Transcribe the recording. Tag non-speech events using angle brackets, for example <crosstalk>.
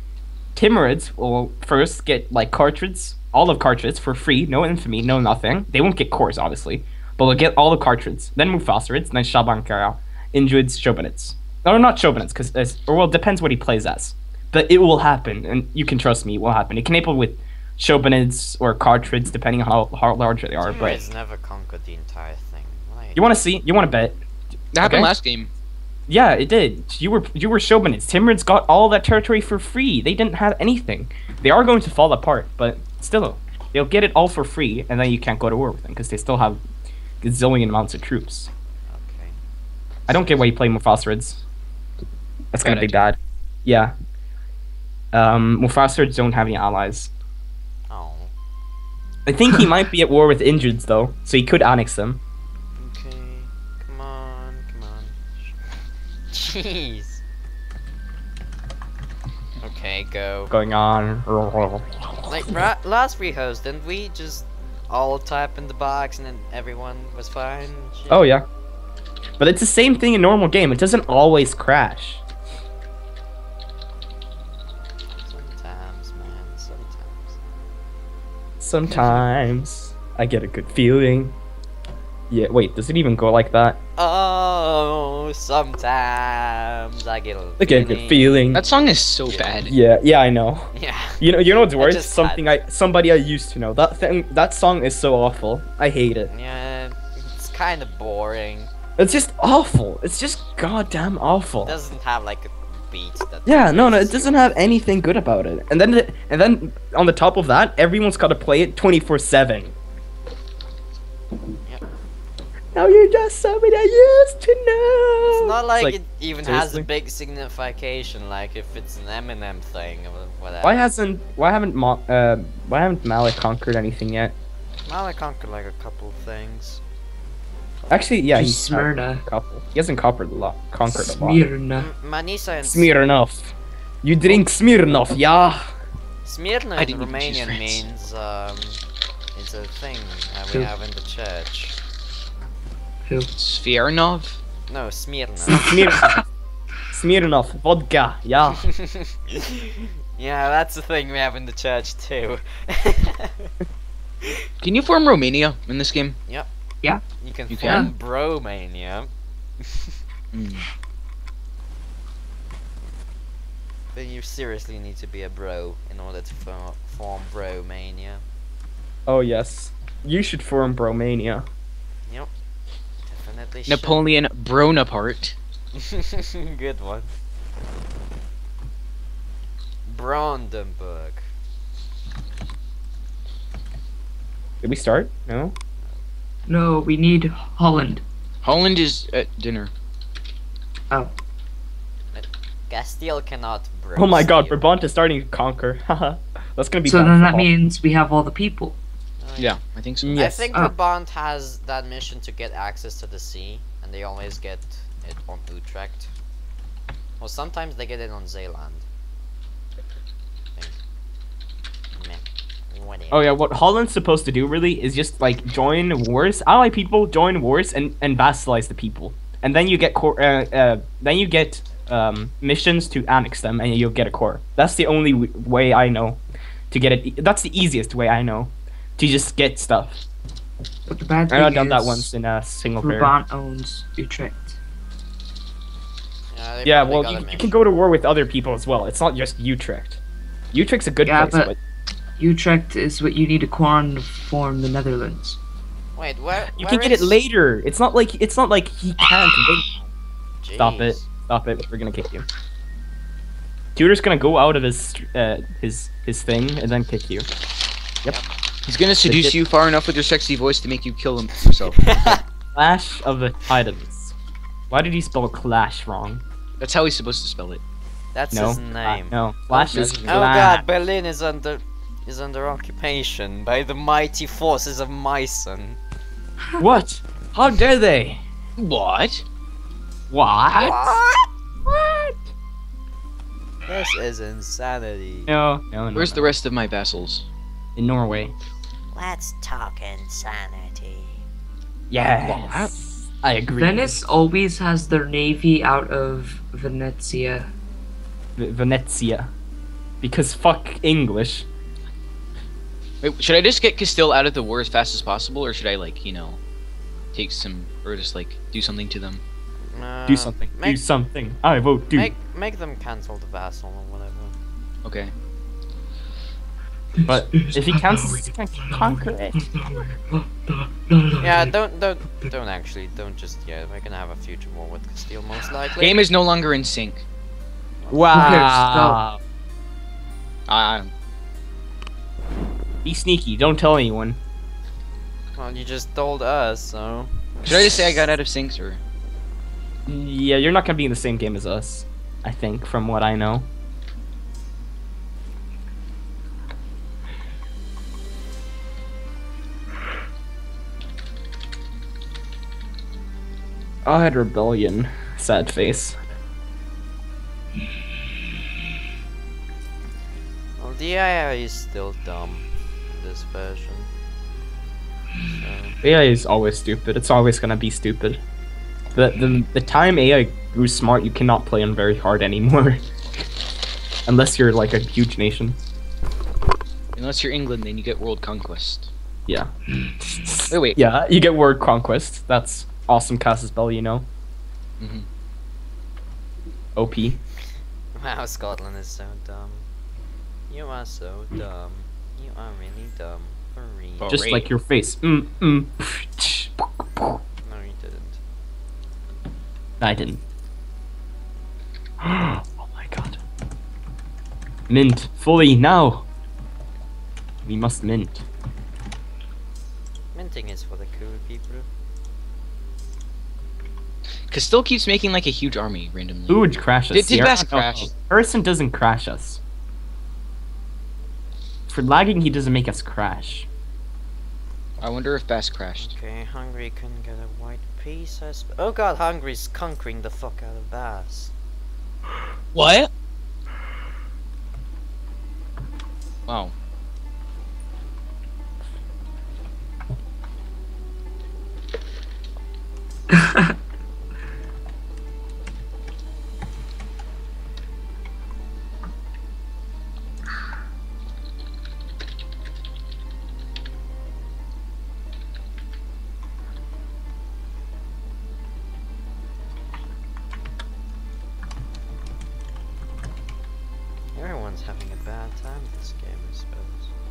Timurids will first get like Kartids, all of Kartids for free, no infamy, no nothing. They won't get cores, obviously, but they'll get all the Kartids. Then Muzaffarids, then Shabankara, Injuids, Chobanids. No, not Chobanids, because or well, it depends what he plays as. But it will happen, and you can trust me, it will happen. It can happen with Chobanids or Kartids, depending on how, how large they are. But Timurids never conquered the entire thing. Like, you want to see? You want to bet? That happened Okay. last game. Yeah, it did. You were you were Chobanids. Timurids got all that territory for free. They didn't have anything. They are going to fall apart, but still, they'll get it all for free, and then you can't go to war with them because they still have gazillion amounts of troops. Okay. I don't get why you play Muzaffarids. That's gonna be bad. Yeah. Um, Muzaffarids don't have any allies. Oh. I think he might be at war with Injuids though, so he could annex them. Jeez. Okay, go. Going on. Like ra- last rehost, didn't we just all type in the box and then everyone was fine? shit? Oh yeah. But it's the same thing in normal game. It doesn't always crash. Sometimes, man. Sometimes. Sometimes I get a good feeling. Yeah, wait, does it even go like that? Oh, sometimes I get a. I get a good feeling. That song is so Yeah. bad. Yeah, yeah, I know. <laughs> Yeah. You know, you know what's worse? just Something I somebody I used to know. That thing, that song is so awful. I hate it. Yeah. It's kind of boring. It's just awful. It's just goddamn awful. It doesn't have like a beat that. Yeah, no, no, it you- doesn't have anything good about it. And then, the- and then on the top of that, everyone's got to play it twenty four seven. Yep. Now you're just somebody I used to know. It's not like, like, it even has a big signification, like if it's an Eminem thing or whatever. Why hasn't why haven't Mo- uh, why haven't Malik conquered anything yet? Malik conquered like a couple things. Actually, yeah, Just he's Smyrna. a couple. He hasn't conquered a lot. Conquered a lot. Smyrna. Manisa and Smirnov. You drink Smirnov, yeah. Smyrna I in didn't even choose Romanian means um, it's a thing that we Who? have in the church. Who? Svirnov? No, Smyrna. <laughs> Smirnov. Smirnov, vodka, yeah. <laughs> yeah, that's the thing we have in the church too. <laughs> Can you form Romania in this game? Yep. Yeah. You can You form Bromania. Mm. But you seriously need to be a bro in order to fo- form Bromania. Oh yes, you should form Bromania. Definitely should. Napoleon Bonaparte. <laughs> Good one. Brandenburg. Did we start? No. No, we need Holland. Holland is at dinner. Oh. Castile cannot bro. Oh my God, steal. Brabant is starting to conquer. Haha. <laughs> That's gonna be. So bad then that Hol- means we have all the people. Oh, Yeah, I think so. Mm. I Yes. think Oh. Brabant has that mission to get access to the sea, and they always get it on Utrecht. Or sometimes they get it on Zeeland. Okay. Meh. Whatever. Oh yeah, what Holland's supposed to do really is just like join wars, ally people, join wars, and and vassalize the people, and then you get core, uh, uh, then you get um, missions to annex them, and you'll get a core. That's the only w- way I know to get it. That's the easiest way I know to just get stuff. But the bad I thing have done that once in a single player. Brabant owns Utrecht. Yeah, Yeah, well, you, you can go to war with other people as well. It's not just Utrecht. Utrecht's a good Yeah, place, but- but, Utrecht is what you need a core to form the Netherlands. Wait, where? you where can get it later. It's not like it's not like he can't wait. Stop it. Stop it. We're gonna kick you. Tudor's gonna go out of his uh, his his thing and then kick you. He's gonna seduce you far enough with your sexy voice to make you kill him yourself. <laughs> Clash of the Titans. Why did he spell clash wrong? That's how he's supposed to spell it. That's No. his Uh, name. no. Clash is Oh, Oh god, Berlin is under is under occupation by the mighty forces of Meissen. What? How dare they? What? What? What? This is insanity. No, no, no. Where's no. the rest of my vassals? in Norway? Let's talk insanity. Yes. I agree. Venice always has their navy out of Venezia. V- Venezia. Because fuck English. Wait, should I just get Castile out of the war as fast as possible, or should I like you know, take some or just like do something to them? Uh, Do something. Make, do something. I vote do. make make them cancel the vassal or whatever. Okay. But if he cancels, he can conquer it. Yeah, don't don't don't actually don't just yeah. We're gonna have a future war with Castile most likely. Game is no longer in sync. Wow. I Be sneaky. Don't tell anyone. Well, you just told us, so. should I just say I got out of sync or? Yeah, you're not gonna be in the same game as us. I think, from what I know. I had rebellion. Sad face. Well, the AI is still dumb in this version. So, AI is always stupid. It's always gonna be stupid. The the the time AI grew smart, you cannot play on very hard anymore. <laughs> Unless you're like a huge nation. Unless you're England, then you get world conquest. Yeah. Wait, wait. Yeah, you get world conquest. That's awesome Casus Belli, you know. hmm OP. wow, Scotland is so dumb. You are so dumb. You are really dumb. For real. Just like your face. Mm, mm. No, you didn't. I didn't. <gasps> oh my god. Mint. Fully now. We must mint. Minting is for the cool people. Castile keeps making like a huge army randomly. Who would crash us? Did- did here? Bass crash? Person doesn't crash us. For lagging, he doesn't make us crash. I wonder if Bass crashed. Okay, Hungary couldn't get a white piece. I sp- oh god, Hungary's conquering the fuck out of Bass. What? Wow. <laughs>